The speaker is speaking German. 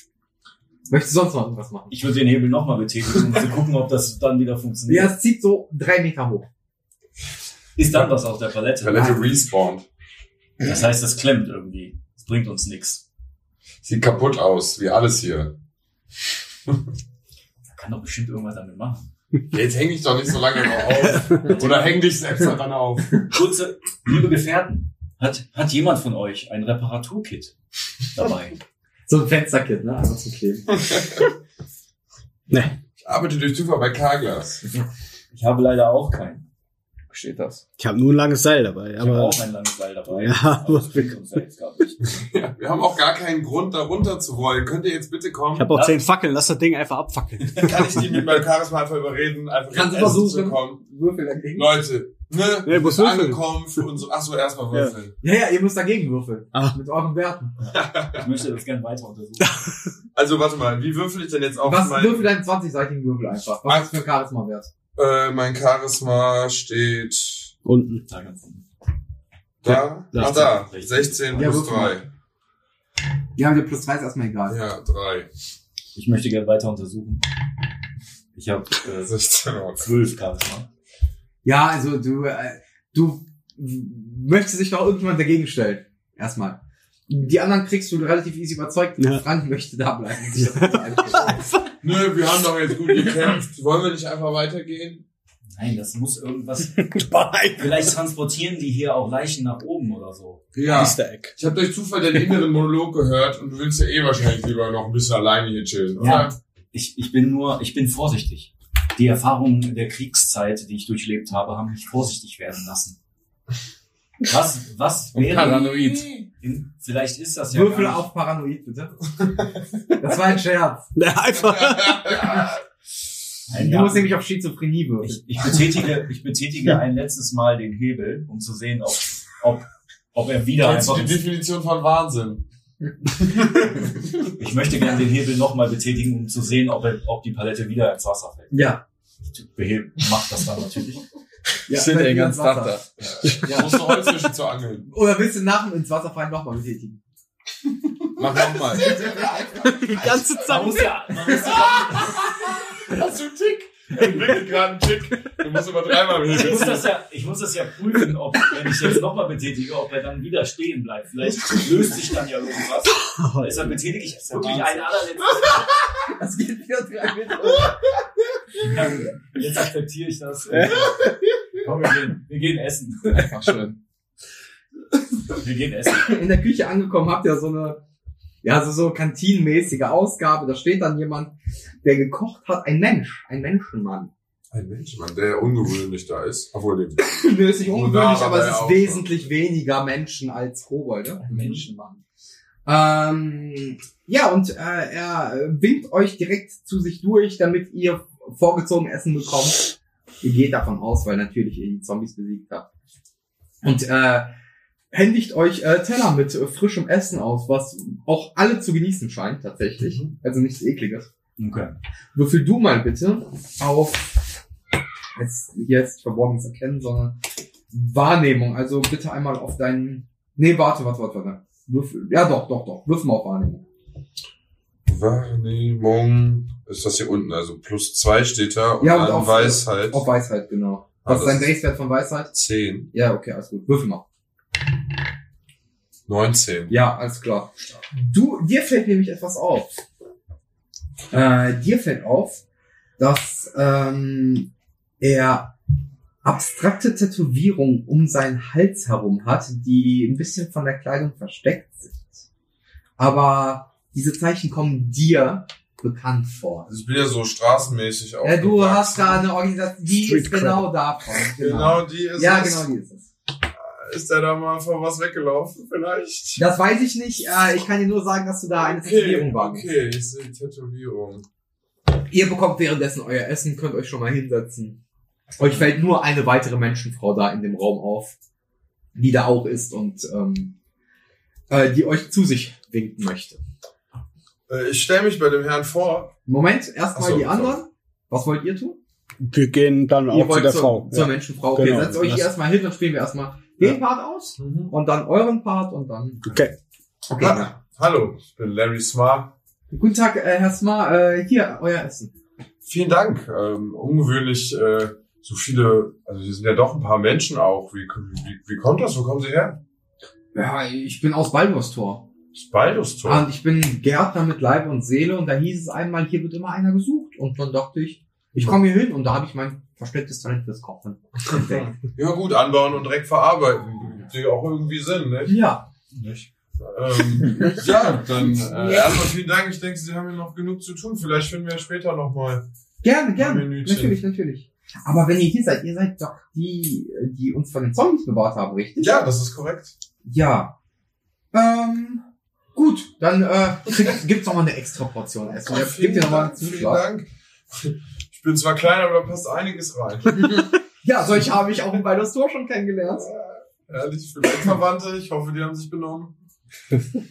Möchtest du sonst noch irgendwas machen? Ich würde den Hebel nochmal betätigen, um zu gucken, ob das dann wieder funktioniert. Ja, es zieht so drei Meter hoch. Ist dann was auf der Palette. Palette respawnt. Das heißt, das klemmt irgendwie. Das bringt uns nichts. Sieht kaputt aus, wie alles hier. Da kann doch bestimmt irgendwas damit machen. Jetzt häng dich doch nicht so lange noch auf. Oder häng dich selbst daran auf. Kurze, liebe Gefährten, hat, hat jemand von euch ein Reparaturkit dabei? So ein Fensterkit, ne? Einfach zum Kleben. Ich arbeite durch Zufall bei Carglass. Ich habe leider auch keinen. Wo steht das? Ich habe nur ein langes Seil dabei, Ich habe aber auch ein langes Seil dabei. Ja, aber das aber- bringt uns ja jetzt gar nicht. Ja, wir haben auch gar keinen Grund, da runter zu wollen. Könnt ihr jetzt bitte kommen? ich habe auch zehn Fackeln, lass das Ding einfach abfackeln. Kann ich die mit meinem Charisma einfach überreden, einfach Kannst ins du Essen versuchen. zu kommen? Würfel dagegen. Leute, ne? Nee, muss Wir sind würfeln. angekommen für unsere. Achso, erstmal würfeln. Ja, ja, ihr müsst dagegen würfeln. Ah. Mit euren Werten. Ich möchte das gerne weiter untersuchen. Also warte mal, wie würfel ich denn jetzt auf Was mein. würfel deinen 20-seitigen Würfel einfach? Was ist für ein Charisma wert? Äh, mein Charisma steht Unten. Da ganz unten. da. Ja, Ach da. 16. 16 Ja, plus würfel mal. 3. Ja, der plus 3 ist erstmal egal. Ja, 3. Ich möchte gerne weiter untersuchen. Ich habe äh, 16 Euro. 12 Charisma. Ja, also du, äh, du w- möchtest dich doch irgendjemand dagegen stellen. Erstmal. Die anderen kriegst du relativ easy überzeugt. Ja. Frank möchte da bleiben. und sich das nicht einstellen. Nö, wir haben doch jetzt gut gekämpft. Wollen wir nicht einfach weitergehen? Nein, das muss irgendwas. Bei Vielleicht transportieren die hier auch Leichen nach oben oder so. Ja. Easter Egg. Ich habe durch Zufall den inneren Monolog gehört und du willst ja eh wahrscheinlich lieber noch ein bisschen alleine hier chillen, oder? Ja. Ich, ich bin nur, ich bin vorsichtig. Die Erfahrungen der Kriegszeit, die ich durchlebt habe, haben mich vorsichtig werden lassen. Was, was Und wäre, paranoid. in, vielleicht ist das ja Würfel gar nicht- auf Paranoid, bitte. Das war ein Scherz. Ja, einfach. Nein, du ja. musst nämlich auf Schizophrenie würfeln. Ich, ich betätige, ich betätige ein letztes Mal den Hebel, um zu sehen, ob, ob, ob er wieder Kennst du einfach. die Definition von Wahnsinn? Ich möchte gerne den Hebel nochmal betätigen, um zu sehen, ob, er, ob die Palette wieder ins Wasser fällt. Ja. Beheb, macht das dann natürlich. ja sind fällt den wieder ganzen ins Tag Wasser. Ja. Musst du Holz zwischen zu angeln. Oder willst du nach dem ins Wasser fallen nochmal betätigen? Mach nochmal. Die ganze Man Zeit. muss ja, man muss ja Hast du einen Tick? Er entwickelt gerade einen Tick. Du musst immer dreimal Ich muss hebeln. das ja, ich muss das ja prüfen, ob, wenn ich jetzt nochmal betätige, ob er dann wieder stehen bleibt. Vielleicht löst sich dann ja irgendwas. Deshalb betätige ich wirklich einen allerletzten. Das geht wieder drei Meter. Jetzt akzeptiere ich das. Komm, wir gehen, wir gehen essen. Einfach schön. Wir gehen essen. in der Küche angekommen, habt ihr so eine, ja, so, so kantinenmäßige Ausgabe. Da steht dann jemand, der gekocht hat. Ein Mensch, ein Menschenmann. Ein Mensch, Mann, der ungewöhnlich da ist. Obwohl, den Nö, ist nicht ungewöhnlich, Wunderbar, aber es ja, ist auch wesentlich weniger Menschen als Kobolde. Ein Menschenmann. Ähm, ja, und äh, er äh, winkt euch direkt zu sich durch, damit ihr vorgezogen Essen bekommt. Ihr geht davon aus, weil natürlich ihr die Zombies besiegt habt. Und äh, händigt euch äh, Teller mit äh, frischem Essen aus, was auch alle zu genießen scheint tatsächlich. Also nichts Ekliges. Okay. Würfel du mal bitte auf jetzt, jetzt verborgenes Erkennen, sondern Wahrnehmung. Also bitte einmal auf deinen. Nee, warte, warte, warte, warte. Würfel. Ja, doch, doch, doch. Würfel mal auf Wahrnehmung. Wahrnehmung. Ist das hier unten? Also plus zwei steht da und Ja, und dann halt auf- Weisheit. Auf Weisheit, genau. Ah, Was ist das dein ist- Dreckswert von Weisheit? 10, Ja, okay, alles gut. Würfel mal. 19. Ja, alles klar. Du, dir fällt nämlich etwas auf. Äh, dir fällt auf, dass ähm, er abstrakte Tätowierungen um seinen Hals herum hat, die ein bisschen von der Kleidung versteckt sind. Aber diese Zeichen kommen dir bekannt vor. Also Ich bin ja so straßenmäßig auch. Ja, du hast da eine Organisation, die Street ist genau davon. Genau die ist Ja, es. genau die ist es. Ist der da mal von was weggelaufen vielleicht? Das weiß ich nicht. Äh, ich kann dir nur sagen, dass du da eine Okay, Tätowierung wahrnimmst. okay, ich sehe die Tätowierung. Ihr bekommt währenddessen euer Essen, könnt euch schon mal hinsetzen. Euch fällt nur eine weitere Menschenfrau da in dem Raum auf. die da auch ist und ähm, äh, die euch zu sich winken möchte. Äh, ich stelle mich bei dem Herrn vor. Moment, Ach erstmal so, die anderen. Was wollt ihr tun? Wir gehen dann ihr auch zu wollt der zur, Frau. zur ja. Menschenfrau. Okay, Genau. setzt euch Lass- erstmal hin, dann spielen wir erstmal den Part aus und dann euren Part und dann. Okay. Okay. Ha Hallo, ich bin Larry Smart. Guten Tag, äh, Herr Smar, äh, hier, euer Essen. Vielen Dank. Ähm, ungewöhnlich äh, so viele, also hier sind ja doch ein paar Menschen auch. Wie, wie, wie kommt das? Wo kommen Sie her? Ja, ich bin aus Baldur's Tor. Das Baldus-Tor. Ah, Und ich bin Gärtner mit Leib und Seele und da hieß es einmal, hier wird immer einer gesucht. Und dann dachte ich, ich komme hier hin und da habe ich mein verstecktes Talent fürs Kochen. entdeckt. Ja gut, anbauen und direkt verarbeiten. Sehe auch irgendwie Sinn, ne? ja, Ähm, ja, dann äh, erstmal vielen Dank. Ich denke, Sie haben ja noch genug zu tun. Vielleicht finden wir später nochmal. gerne, gerne. Ein Minütchen. Natürlich, natürlich. Aber wenn ihr hier seid, ihr seid doch die, die uns von den Zombies bewahrt haben, richtig? Ja, das ist korrekt. Ja. Ähm, gut, dann äh, kriegt- gibt's noch mal eine extra Portion Essen. Jetzt gibt ihr noch mal einen vielen Zuschlag. Dank. Ich bin zwar klein, aber da passt einiges rein. Ja, solche habe ich auch in Baldur's Tor schon kennengelernt. Ehrlich, vielleicht Verwandte. Ich hoffe, die haben sich benommen.